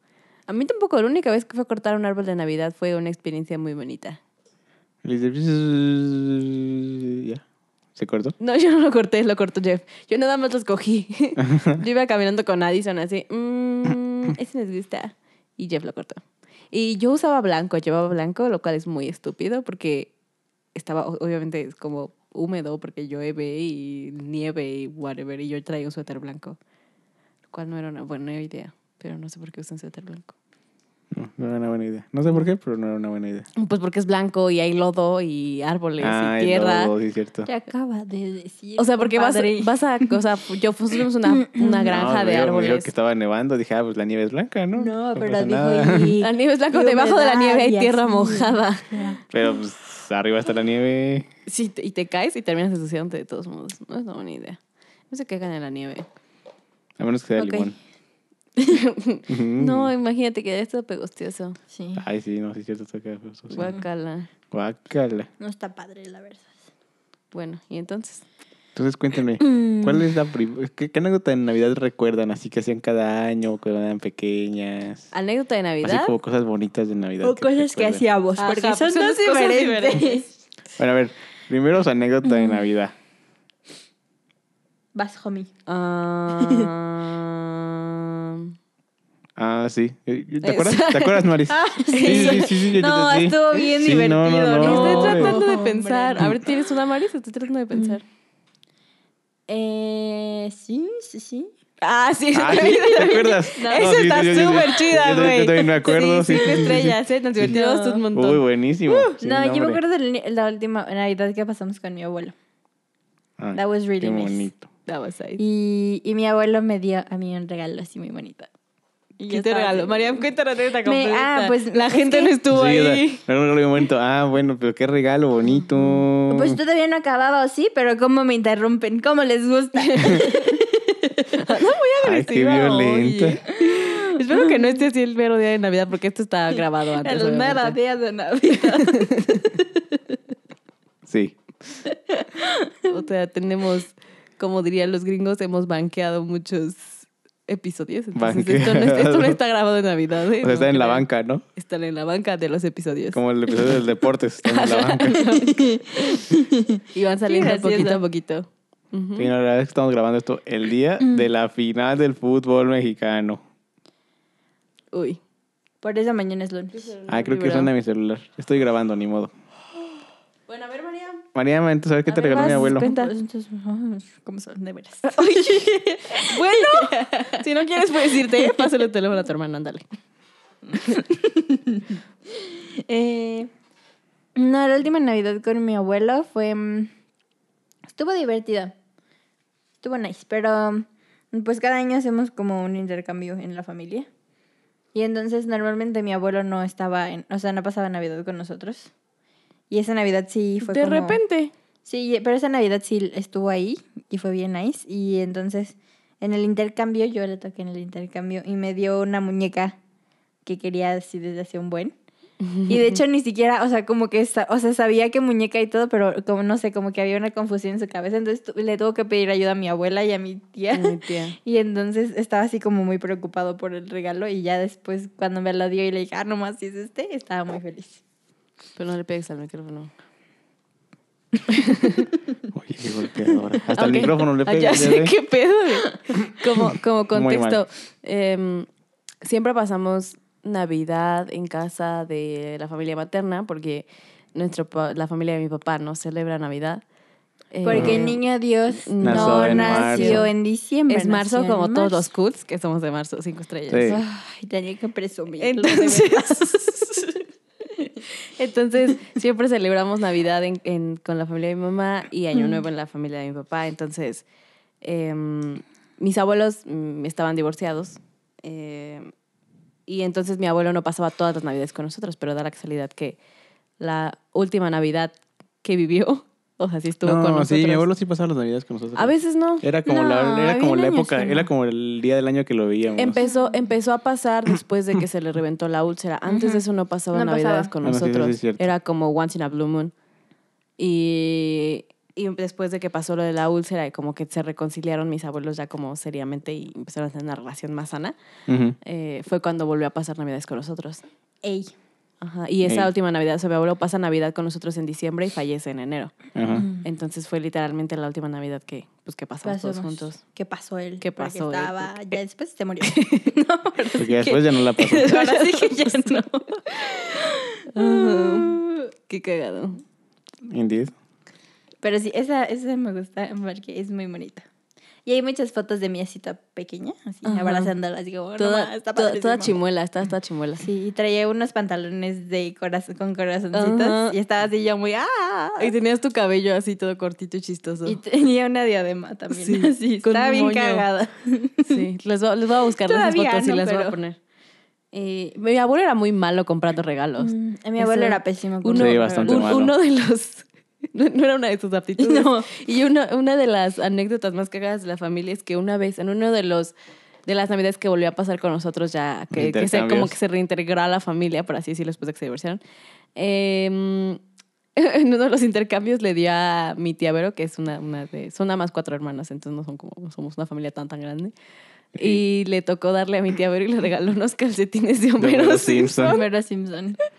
A mí tampoco, la única vez que fue a cortar un árbol de Navidad fue una experiencia muy bonita. Le dice, Ya. ¿Se cortó? No, yo no lo corté, lo cortó Jeff. Yo nada más los cogí. yo iba caminando con Addison así, mmm, ese les gusta. Y Jeff lo cortó. Y yo usaba blanco, llevaba blanco, lo cual es muy estúpido porque estaba, o- obviamente, es como húmedo porque llueve y nieve y whatever. Y yo traía un suéter blanco, lo cual no era una buena idea, pero no sé por qué usan suéter blanco. No, no era una buena idea. No sé por qué, pero no era una buena idea. Pues porque es blanco y hay lodo y árboles y el tierra. lodo, sí, cierto. Te acaba de decir. O sea, porque vas, compadre. vas a, o sea, fu- yo pusimos una, una granja No, de me dijo- me dijo árboles. que estaba nevando. Dije, ah, pues la nieve es blanca, ¿no? No, pero pasa dijo. nada. y- La nieve es blanca, y debajo de la humedad nieve hay y tierra así. mojada. Pero pues arriba está la nieve. Sí, te- y te caes y terminas ensuciándote de todos modos. No es una buena idea. No se cagan en la nieve. A menos que sea Ok. limón. Mm. No, imagínate que es todo pegostioso. Sí. Ah. Ay, sí, no, sí, cierto. Está acá, pues, o sea, Guacala. Guácala. No está padre, la verdad. Bueno, y entonces. Entonces, cuéntenme, ¿cuál es la prim- ¿Qué, qué anécdota de Navidad recuerdan? Así que hacían cada año, cuando eran pequeñas. Anécdota de Navidad. Así como cosas bonitas de Navidad. O cosas que recuerden. hacíamos, Ajá, porque son pues son dos dos cosas diferentes. diferentes. Bueno, a ver, primero su anécdota de Navidad. Vas, homie. Ah, Ah, sí. Eh, ¿Te Eh, acuerdas? ¿Te acuerdas, Maris? sí, sí, sí, sí, Ah, No, sí. estuvo bien Sí, divertido. no, no, no. estoy tratando de Hombre. pensar. A ver, ¿tienes una, Maris? Estoy tratando de pensar. Eh, sí, sí, sí. Ah, sí. Ah, ¿sí? ¿Te acuerdas? No, Eso sí, está sí, sí, sí. súper Yo chida, también- güey. Yo también me acuerdo. Sí, Sí, cinco sí, sí, sí. estrellas, ¿eh? Nos divertimos No. un montón. Uy, buenísimo. Sí, Uh, no, yo me hombre. acuerdo de la- la última Navidad que pasamos con mi abuelo. Ah, That was really qué nice. bonito. That was nice. Y, y mi abuelo me dio a mí un regalo así muy bonito. Y ¿Qué yo te estaba regaló? así- Mariam, cuéntanos la anécdota Me- completa. ah, pues, la es gente que- no estuvo Sí, ahí. la- No, no, no, momento. Ah, bueno, pero qué regalo bonito. Pues todavía no acababa, ¿o sí? Pero cómo me interrumpen, cómo les gusta. Ay, qué agresiva, violenta. oye. Espero que no esté así el mero día de Navidad porque esto está grabado antes. En los pues obviamente. meros días de Navidad. Sí. O sea, tenemos, como dirían los gringos, hemos banqueado muchos episodios. Entonces, esto no, es- esto no está grabado en Navidad. ¿eh? O sea, está No en la crean. banca, ¿no? Están en la banca de los episodios. Como el episodio del deportes. Está en la banca. Y van saliendo gracioso. poquito a poquito. Ujú. Y la verdad es que estamos grabando esto el día de la final del fútbol mexicano. Uy. Por eso mañana es lunes. Ah, creo que Vibra. suena mi celular. Estoy grabando, ni modo. Bueno, a ver, Mariam. María, entonces, a ver qué te regaló mi abuelo. cuenta. Entonces, ¿cómo son? De veras. Bueno, si no quieres puedes irte. ¿eh? Pásale el teléfono a tu hermana, ándale. Eh, no, la última Navidad con mi abuelo fue... mm, Estuvo divertida. Estuvo nice, pero mm, pues cada año hacemos como un intercambio en la familia. Y entonces normalmente mi abuelo no estaba, en, o sea, no pasaba Navidad con nosotros. Y esa Navidad sí fue de como- repente. Sí, pero esa Navidad sí estuvo ahí y fue bien nice. Y entonces en el intercambio, yo le toqué en el intercambio y me dio una muñeca que quería así desde hace un buen. Y de hecho ni siquiera, o sea, como que, sa- o sea, sabía que muñeca y todo, pero como no sé, como que había una confusión en su cabeza. Entonces tu- le tuvo que pedir ayuda a mi abuela y a mi tía. Mi tía. Y entonces estaba así como muy preocupado por el regalo y ya después cuando me lo dio y le dije, ah, nomás si es este, estaba muy feliz. Pero no le pegues al micrófono. Oye, qué golpeadora. Hasta Ok. el micrófono le Ah, pega. Ya ya sé ve. qué pedo. güey. Como, como Muy mal. contexto, em, siempre pasamos Navidad en casa de la familia materna porque nuestro, pa- la familia de mi papá no celebra Navidad. Eh, Porque el niño Dios Nació no en nació marzo. en diciembre. es marzo nació en como todos marzo. los cults, que somos de marzo, cinco estrellas. Sí. Ay, tenía que presumir. Entonces, entonces siempre celebramos Navidad en- en- con la familia de mi mamá y Año Nuevo en la familia de mi papá. Entonces, em, mis abuelos mm, estaban divorciados em, y entonces mi abuelo no pasaba todas las Navidades con nosotros, pero da la casualidad que la última Navidad que vivió, o sea, sí estuvo No, con nosotros. sí, mi abuelo sí pasaba las navidades con nosotros. A veces no. Era como No, la, era había como la años época, que no. era como el día del año que lo veíamos. Empezó, empezó a pasar después de que se le reventó la úlcera. Antes de eso no pasaba No Navidades pasaba. con Bueno, Ah, sí, eso sí es nosotros. cierto. Era como once in a blue moon. Y, y después de que pasó lo de la úlcera y como que se reconciliaron mis abuelos ya como seriamente y empezaron a tener una relación más sana, Ujú. eh, fue cuando volvió a pasar Navidades con nosotros. Ey. Ajá. Y esa Ey. última Navidad, o sea, mi abuelo pasa Navidad con nosotros en diciembre y fallece en enero. Ajá. Entonces fue literalmente la última Navidad que, pues, que pasamos todos Pasamos. juntos. ¿Qué pasó él? ¿Qué Porque pasó él? estaba, ya después se murió. Porque después ya no la pasó. Ahora sí que ya no. Ajá. Qué cagado. Indeed. Pero sí, esa, esa me gusta porque es muy bonita. Y hay muchas fotos de mi asita pequeña, así Ajá. abrazándola, así como, no, Toda, ma, está toda, toda padrísimo. chimuela, está, está chimuela. Sí, y traía unos pantalones de corazón, con corazoncitos Ajá. y estaba así yo muy, ¡ah! Y tenías tu cabello así todo cortito y chistoso. Y tenía una diadema también, Sí, así, con estaba bien moño. cagada. sí, les voy, les voy a buscar esas Todavía fotos y no, las voy a pero- poner. Eh, mi abuelo era muy malo comprando regalos. Mm, A mi Eso- abuelo era pésimo. con Uno, Sí, los bastante un- malo. uno de los... No, no era una de sus aptitudes. No. Y una, una de las anécdotas más cagadas de la familia es que una vez, en uno de los de las navidades que volvió a pasar con nosotros ya, que, que se, como Intercambios. que se reintegró a la familia, por así decirlo, después de que se divorciaron, eh, en uno de los intercambios le di a mi tía Vero, que es una, una de... Son nada más cuatro hermanas, entonces no son como... no somos una familia tan, tan grande. Y le tocó darle a mi tía Vero y le regaló unos calcetines de Homero, Homero Simpson. Simpson. Homero Simpson.